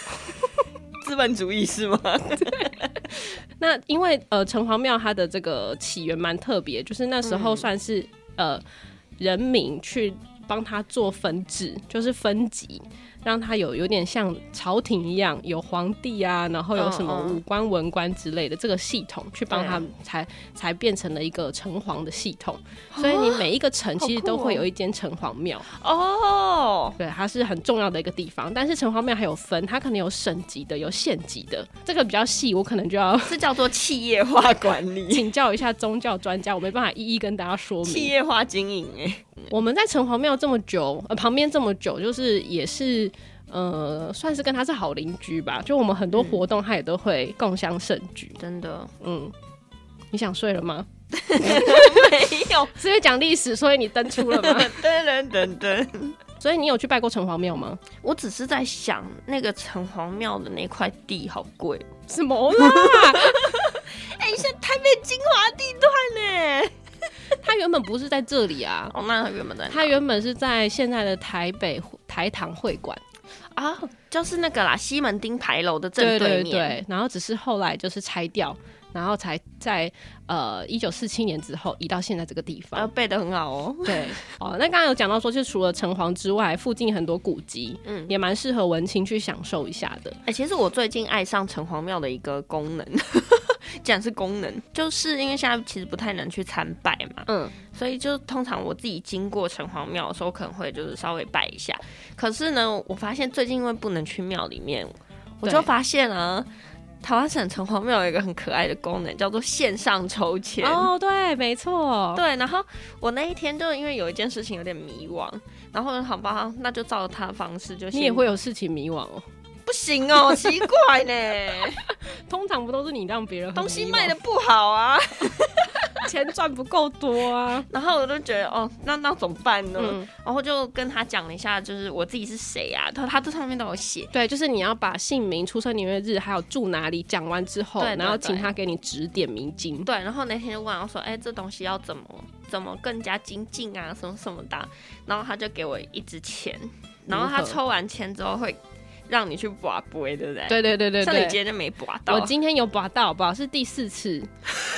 资本主义是吗？那因为呃，城隍庙它的这个起源蛮特别，就是那时候嗯算是、呃人民去帮他做分治，就是分级，让他有有点像朝廷一样，有皇帝啊，然后有什么嗯嗯武官、文官之类的这个系统去帮对啊他们才、才变成了一个城隍的系统。所以你每一个城其哦实好酷都会哦有一间城隍庙，哦，对，它是很重要的一个地方。但是城隍庙还有分，它可能有省级的，有县级的，这个比较细，我可能就要。这叫做企业化管 理，请教一下宗教专家，我没办法一一跟大家说企明。业化经营哎，我们在城隍庙这么久，呃，旁边这么久，就是也是。呃，算是跟他是好邻居吧，就我们很多活动，他也都会共襄盛举。真的嗯，你想睡了吗？没 有。是因为讲历史，所以你登出了 吗？噔噔噔噔，所以你有去拜过城隍庙吗？我只是在想那个城隍庙的那块地好贵，什么啦？哎、现在台北精华地段欸呢？ 他原本不是在这里啊，哦，那它原本在哪他原本是在现在的台北台糖会馆啊，就是那个啦，西门町牌楼的正对对面。对对，然后只是后来就是拆掉，然后才在呃一九四七年之后移到现在这个地方。啊，背的很好哦。对，哦，那刚刚有讲到说，就除了城隍之外，附近很多古迹，嗯嗯，也蛮适合文青去享受一下的。哎、其实我最近爱上城隍庙的一个功能， 竟然是功能，就是因为现在其实不太能去参拜嘛，嗯，所以就通常我自己经过城隍庙的时候，可能会就是稍微拜一下。可是呢，我发现最近因为不能去庙里面，我对就发现啊，台湾省城隍庙有一个很可爱的功能，叫做线上抽签。哦，对，没错，对，然后我那一天就因为有一件事情有点迷惘，然后好吧，那就照他的方式就先你也会有事情迷惘哦。不行 哦，奇怪呢，通常不都是你让别人很东西迷惘卖的不好啊。钱赚不够多啊？然后我就觉得哦，那那怎么办呢？ 嗯，然后就跟他讲了一下，就是我自己是谁啊，他他这上面都有写。对，就是你要把姓名、出生年月日还有住哪里讲完之后，对对然后请对他给你指点迷津。对，然后那天就问我说：“哎、这东西要怎么怎么更加精进啊，什么什么的啊。”然后他就给我一支签，然后他如何抽完签之后会让你去拔杯，对不对？对对对对像对你今，天就没拔到。啊我今天有拔到，好不好？是第四次，